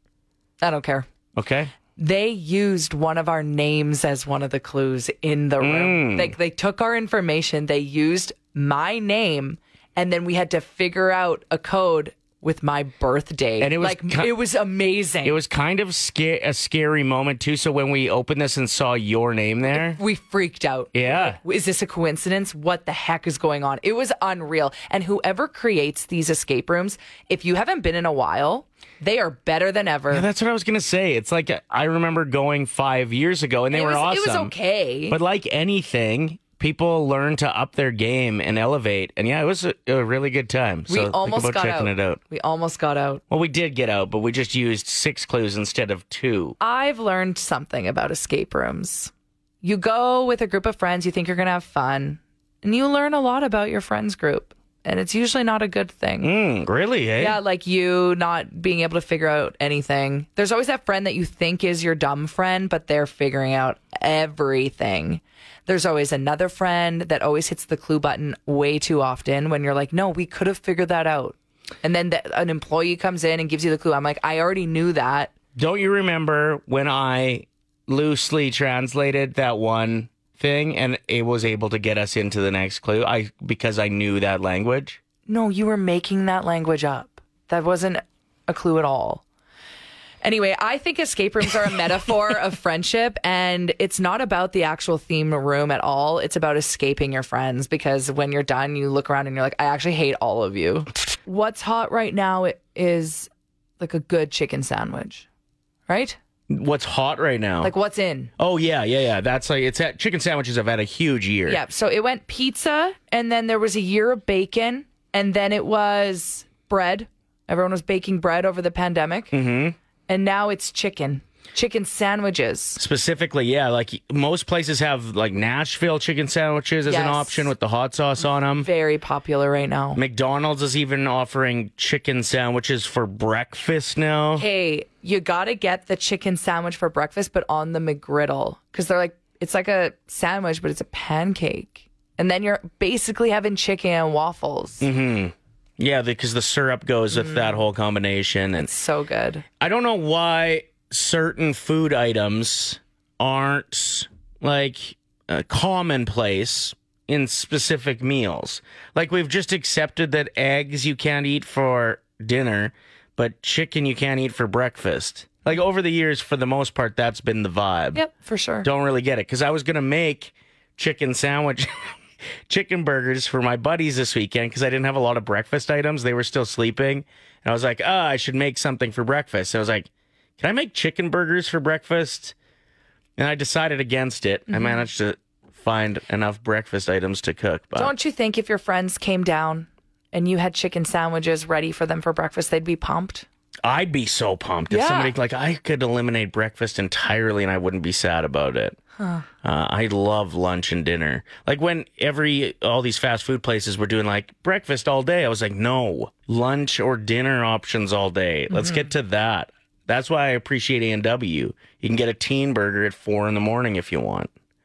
I don't care. Okay. They used one of our names as one of the clues in the Mm. room. Like they took our information, they used my name, and then we had to figure out a code with my birthday. And it was like ki- it was amazing. It was kind of sca- a scary moment too. So when we opened this and saw your name there, we freaked out. yeah, Is this a coincidence? What the heck is going on? It was unreal. And whoever creates these escape rooms, if you haven't been in a while, they are better than ever. Yeah, that's what I was gonna say. It's like I remember going five years ago, and they It were was- it was awesome. okay. but like anything, people learn to up their game and elevate. And yeah, it was a, a really good time. So we think almost about got checking out. it out. We almost got out. Well, we did get out, but we just used six clues instead of two. I've learned something about escape rooms. You go with a group of friends, you think you're going to have fun, and you learn a lot about your friends group, and it's usually not a good thing. Mm, really? Eh? Yeah, like you not being able to figure out anything. There's always that friend that you think is your dumb friend, but they're figuring out everything. There's always another friend that always hits the clue button way too often when you're like, no, we could have figured that out. And then the, an employee comes in and gives you the clue. I'm like, I already knew that. Don't you remember when I loosely translated that one thing and it was able to get us into the next clue? I because I knew that language. No, you were making that language up. That wasn't a clue at all. Anyway, I think escape rooms are a metaphor of friendship, and it's not about the actual theme room at all. It's about escaping your friends because when you're done, you look around and you're like, I actually hate all of you. What's hot right now is like a good chicken sandwich, right? What's hot right now? Like, what's in? oh yeah, yeah, yeah. That's like it's at chicken sandwiches have had a huge year. Yeah. So it went pizza, and then there was a year of bacon, and then it was bread. Everyone was baking bread over the pandemic. Mm-hmm. And now it's chicken, chicken sandwiches. Specifically, yeah, like most places have like Nashville chicken sandwiches as an Yes. option with the hot sauce on them. Very popular right now. McDonald's is even offering chicken sandwiches for breakfast now. Hey, you got to get the chicken sandwich for breakfast, but on the McGriddle. Because they're like, it's like a sandwich, but it's a pancake. And then you're basically having chicken and waffles. Yeah, because the syrup goes Mm. with that whole combination and So good. I don't know why certain food items aren't like uh, commonplace in specific meals. Like we've just accepted that eggs you can't eat for dinner, but chicken you can't eat for breakfast. Like over the years, for the most part, that's been the vibe. Yep, for sure. Don't really get it because I was gonna make chicken sandwich. Chicken burgers for my buddies this weekend because I didn't have a lot of breakfast items. They were still sleeping. And I was like, oh, I should make something for breakfast. So I was like, can I make chicken burgers for breakfast? And I decided against it. I managed to find enough breakfast items to cook. But Don't you think if your friends came down and you had chicken sandwiches ready for them for breakfast, they'd be pumped? I'd be so pumped if Yeah. somebody, like, I could eliminate breakfast entirely and I wouldn't be sad about it. Uh, I love lunch and dinner. Like when every all these fast food places were doing like breakfast all day, I was like, no, lunch or dinner options all day. Mm-hmm. Let's get to that. That's why I appreciate A and W. You can get a teen burger at four in the morning if you want,